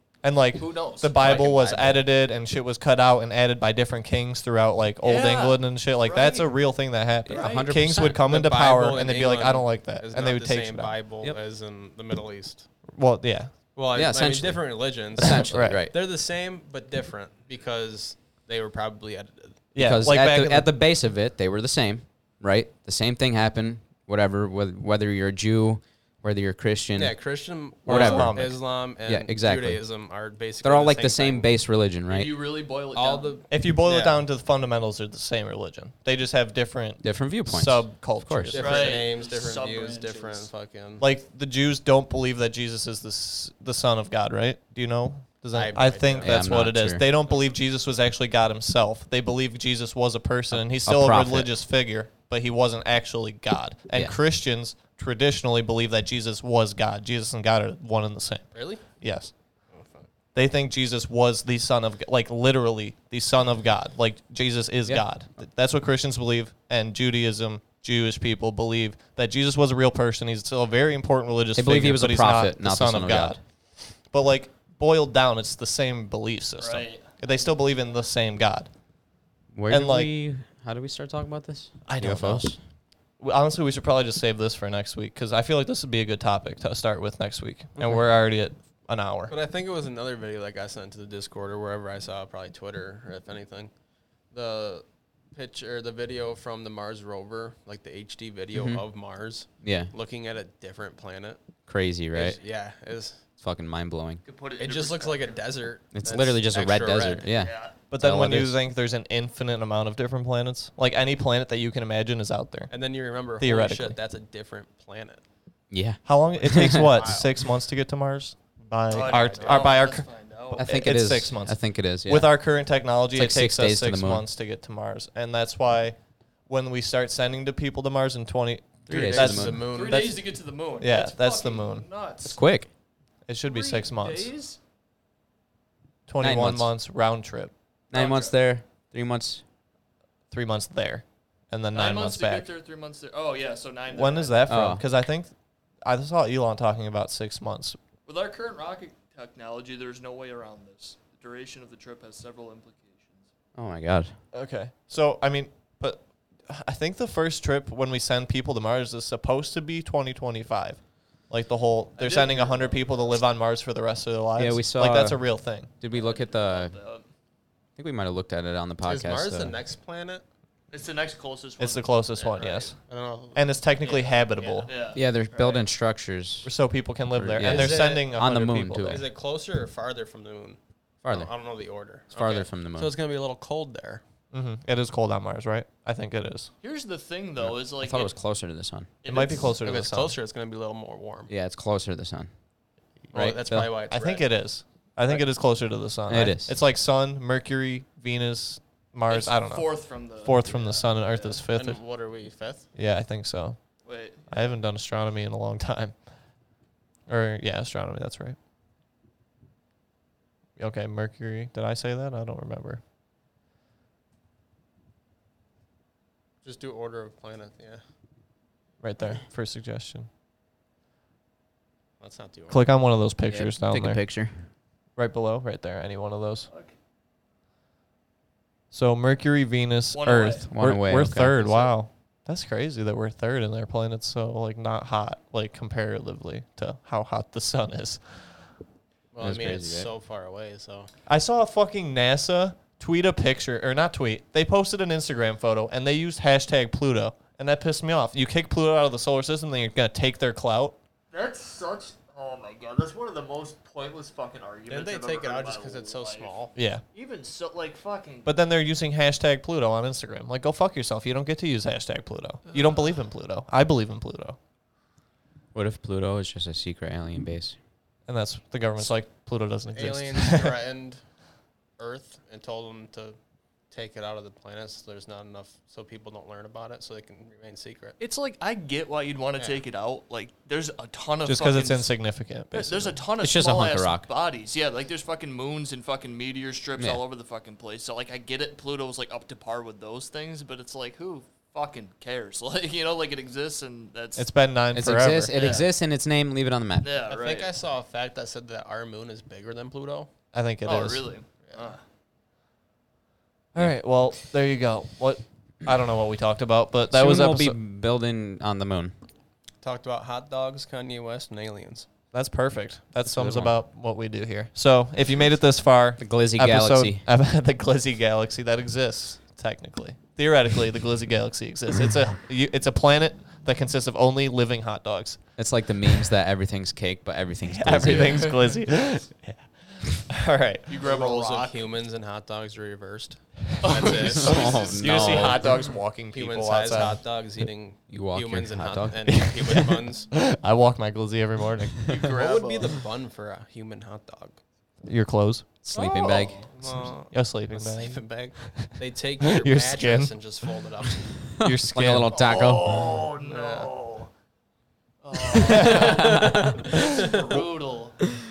And like Who knows? the Bible Fucking was Bible. edited and shit was cut out and added by different kings throughout like old Yeah, England and shit. Like that's a real thing that happened. Yeah, Right. 100%. Kings would come The into Bible power in and they'd be like, I England don't like that. is And they not would the take same shit out. Bible Yep. as in the Middle East. Well, yeah. Well, I- Yeah, I, essentially. mean, different religions. Essentially, Right. right. They're the same but different because they were probably edited. Yeah, because like back at, the, in the- at the base of it, they were the same, right? The same thing happened, whatever, whether, whether you're a Jew, whether you're a Christian. Yeah, Christian, Whatever. Islam, Islam, and Yeah, exactly. Judaism are basically. They're all like the same same thing. base religion, right? You really boil it All down. the If you boil Yeah. it down to the fundamentals, they're the same religion. They just have different Different viewpoints. subcultures. Of course. different Right. names, different views, Sub-branches. different fucking. Like the Jews don't believe that Jesus is the s- the son of God, right? Do you know? Does that, I- I, I think don't. Yeah, that's I'm what not it is. sure. They don't believe Jesus was actually God himself. They believe Jesus was a person and he's still a, prophet. religious figure, but he wasn't actually God. And Yeah. Christians traditionally believe that Jesus was God. Jesus and God are one and the same. really? Yes. They think Jesus was the son of like literally the son of God. Like Jesus is Yeah. God. Th- That's what Christians believe and Judaism Jewish people believe that Jesus was a real person. He's still a very important religious They believe he figure, was but a he's prophet, not the son, of God. But like boiled down, it's the same belief system. Right. They still believe in the same God. Where And, did like- we, how do we start talking about this? I don't UFOs? know. W- Honestly, we should probably just save this for next week because I feel like this would be a good topic to start with next week, and we're already at an hour. But I think it was another video like I sent to the Discord or wherever I saw, probably Twitter or if anything. The picture, the video from the Mars rover, like the HD video of Mars, Mm-hmm. Yeah, looking at a different planet. crazy, right? It's- yeah, it's, It's fucking mind blowing. Could put it just looks like a desert. It's that's literally just a red extra desert. Yeah. But all then it when you is. think there's an infinite amount of different planets, like any planet that you can imagine is out there. And then you remember, holy Theoretically. shit, that's a different planet. yeah, How long it takes? What six months to get to Mars by Oh, our, no, our by our let's cur- find out. I think it- it it's is six months. I think it is. Yeah. with our current technology, It's like it takes six us days to the six moon. months to get to Mars, and that's why when we start sending to people to Mars in twenty Three days to that's the the moon. moon. Three That's- days to get to the moon. yeah, that's the fucking moon. Nuts. it's quick. it should be Three six months, days? twenty Nine one months. months round trip, Nine months there, three months. three months there, and then Nine, nine, months, to back. get there, three months there. Oh yeah, so nine. When there. is that from? Oh. Because I think I saw Elon talking about six months. With our current rocket technology, there's no way around this. The duration of the trip has several implications. Oh my god. Okay. So I mean, but I think the first trip when we send people to Mars is supposed to be 2025. Like the whole, they're did sending hear 100 people to live on Mars for the rest of their lives. Yeah, we Like saw- that's a real thing. Did we look at the? I Uh, think we might have looked at it on the podcast. Is Mars uh, the next planet? it's the next closest. one. It's the closest one, right. yes. I don't know. And it's technically habitable, Yeah. Yeah, they're building structures so people can live Or- there. yeah. And they're Is it sending on the 100 moon, people too. there. Is it closer or farther from the moon? farther. I don't know the order. It's farther from the moon. So it's gonna be a little cold there. Mhm. It is cold on Mars, right? I think it is. Here's the thing, though, is I like thought it was closer to the sun. It might be closer to If the it's sun. closer, it's gonna be a little more warm. Yeah, it's closer to the sun. Well, Right, that's Phil? probably why. It's I think red. it is. I think it is closer to the sun. It right? is. It's like sun, Mercury, Venus, Mars. It's I don't know. Fourth, Fourth from the. from the sun, and Earth is fifth. And what are we fifth? Yeah, I think so. Wait. I haven't done astronomy in a long time. Or yeah, astronomy. That's right. Okay, Mercury. Did I say that? I don't remember. Just do order of planet. Yeah, Right there. First suggestion. let's not do order. Click on one of those pictures down Take there. a picture. Right below. Right there. Any one of those. So Mercury, Venus, One Earth. away. One we're away, we're okay. third. So- Wow. That's crazy that we're third and their planet's so like not hot, like comparatively to how hot the sun is. Well, Well, That's I mean, crazy, it's right? so far away, so. I saw a fucking NASA tweet a picture, or not tweet. They posted an Instagram photo and they used hashtag Pluto, and that pissed me off. You kick Pluto out of the solar system, then you're gonna take their clout. That's such. Oh my god, that's one of the most pointless fucking Didn't arguments. they I've take ever it heard out in just my because it's so life. small? Yeah. Even so, like fucking. But then they're using hashtag Pluto on Instagram. Like, go fuck yourself. You don't get to use hashtag Pluto. You don't believe in Pluto. I believe in Pluto. What if Pluto is just a secret alien base? And that's the government's like, Pluto doesn't exist. Aliens threatened Earth and told them to take it out of the planet so there's not enough, so people don't learn about it, so they can remain secret. It's like I get why you'd want to Yeah. take it out. Like there's a ton of Just 'cause it's fucking- insignificant, There- There's a basically. ton of It's it's just a small hunk ass of rock. bodies. Yeah, like there's fucking moons and fucking meteor strips Yeah. all over the fucking place. So like I get it. Pluto's like up to par with those things, but it's like who fucking cares? Like you know, like it exists and that's It's been nine It forever. exists. It exists in its name. Leave it on the map. Yeah, I right. think I saw a fact that said that our moon is bigger than Pluto. I think it it is. is. oh, really? Ah. All right. Well, there you go. What I don't know what we talked about, but that Soon was we'll episode. be building on the moon. Talked about hot dogs, Kanye West, and aliens. That's perfect. That sums one. about what we do here. So if you made it this far, the Glizzy Galaxy. the Glizzy Galaxy that exists technically, theoretically, the Glizzy Galaxy exists. It's a you, it's a planet that consists of only living hot dogs. It's like the memes that everything's cake, but everything's glizzy. Everything's glizzy. Yeah. All right. You grab a roles rock. of humans and hot dogs are reversed. That's it. Oh, You no. see hot dogs walking people Human-sized outside. hot dogs eating You walk your humans and hot dog? hot, and human buns. I walk my glizzy every morning. What would be the bun for a human hot dog? Your clothes. Sleeping bag. Well, Your sleeping a bag. Sleeping bag. They take your, Your mattress skin. and just fold it up. Your skin. Like a little taco. Oh no. Oh, brutal.